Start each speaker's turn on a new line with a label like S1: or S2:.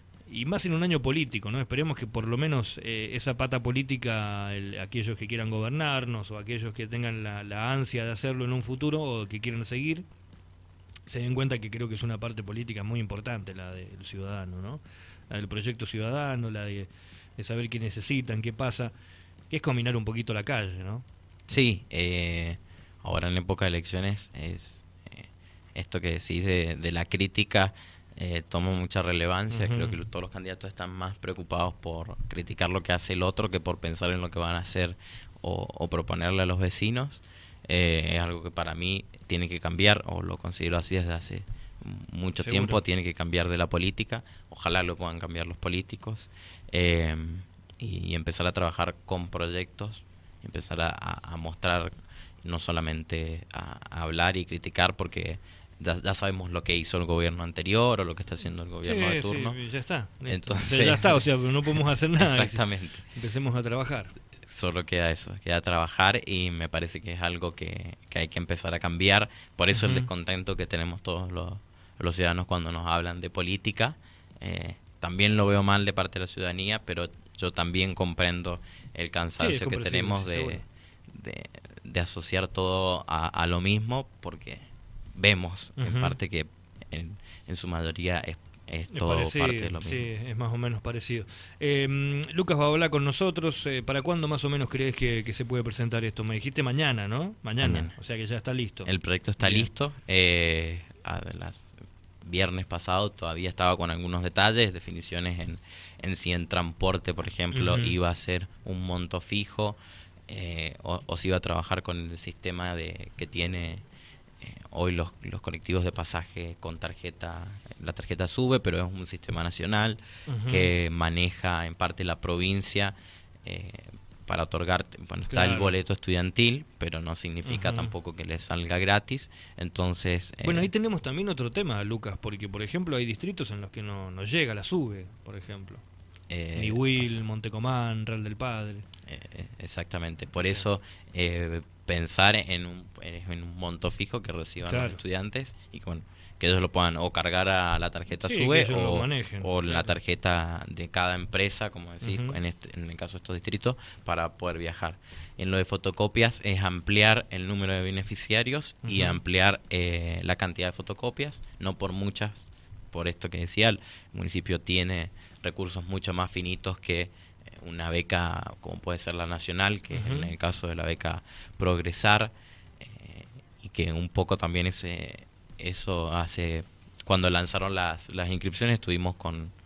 S1: y más en un año político, ¿no? Esperemos que por lo menos eh, esa pata política, aquellos que quieran gobernarnos o aquellos que tengan la, ansia de hacerlo en un futuro o que quieran seguir, se den cuenta que creo que es una parte política muy importante la del ciudadano, ¿no? La del proyecto ciudadano, la de, saber qué necesitan, qué pasa, que es combinar un poquito la calle, ¿no?
S2: Sí, eh, ahora en época de elecciones es eh, esto que decís de, de la crítica eh, toma mucha relevancia. Creo que todos los candidatos están más preocupados por criticar lo que hace el otro que por pensar en lo que van a hacer o, proponerle a los vecinos. Eh, es algo que para mí tiene que cambiar, o lo considero así desde hace mucho tiempo, tiene que cambiar de la política. Ojalá lo puedan cambiar los políticos. Eh, y, empezar a trabajar con proyectos, empezar a, mostrar, no solamente a hablar y criticar, porque ya, sabemos lo que hizo el gobierno anterior o lo que está haciendo el gobierno de turno.
S1: Sí, ya está. Entonces, ya está, o sea, no podemos hacer nada.
S2: Exactamente.
S1: Empecemos a trabajar.
S2: Solo queda eso, queda trabajar y me parece que es algo que, hay que empezar a cambiar. Por eso el descontento que tenemos todos los, los, ciudadanos cuando nos hablan de política. Eh, también lo veo mal de parte de la ciudadanía, pero yo también comprendo el cansancio que tenemos de, de, asociar todo a, a lo mismo, porque vemos en parte que en, su mayoría es, todo parte de lo mismo.
S1: Sí, es más o menos parecido. Eh, Lucas va a hablar con nosotros. Eh, ¿Para cuándo más o menos crees que, se puede presentar esto? Me dijiste mañana, ¿no? Mañana. O sea que ya está listo.
S2: El proyecto está listo. Eh, las viernes pasado todavía estaba con algunos detalles, definiciones en, en si en transporte, por ejemplo, iba a ser un monto fijo eh, o, o, si iba a trabajar con el sistema de que tiene hoy los, los colectivos de pasaje con tarjeta, la tarjeta sube, pero es un sistema nacional que maneja en parte la provincia eh, para otorgar, bueno, está el boleto estudiantil, pero no significa tampoco que le salga gratis. Entonces.
S1: Bueno, ahí eh, tenemos también otro tema, Lucas, porque por ejemplo hay distritos en los que no, no llega la sube, por ejemplo. Eh, Will Montecomán, Real del Padre.
S2: exactamente. Por eso pensar en un, en un monto fijo que reciban los estudiantes y que, que ellos lo puedan o cargar a la tarjeta SUBE o, o la tarjeta de cada empresa, como decir, en, este, en el caso de estos distritos, para poder viajar. En lo de fotocopias es ampliar el número de beneficiarios y ampliar eh, la cantidad de fotocopias, no por muchas, por esto que decía, el municipio tiene recursos mucho más finitos que una beca como puede ser la nacional, que en el caso de la beca Progresar, eh, y que un poco también ese, eso hace, cuando lanzaron las, las inscripciones estuvimos con,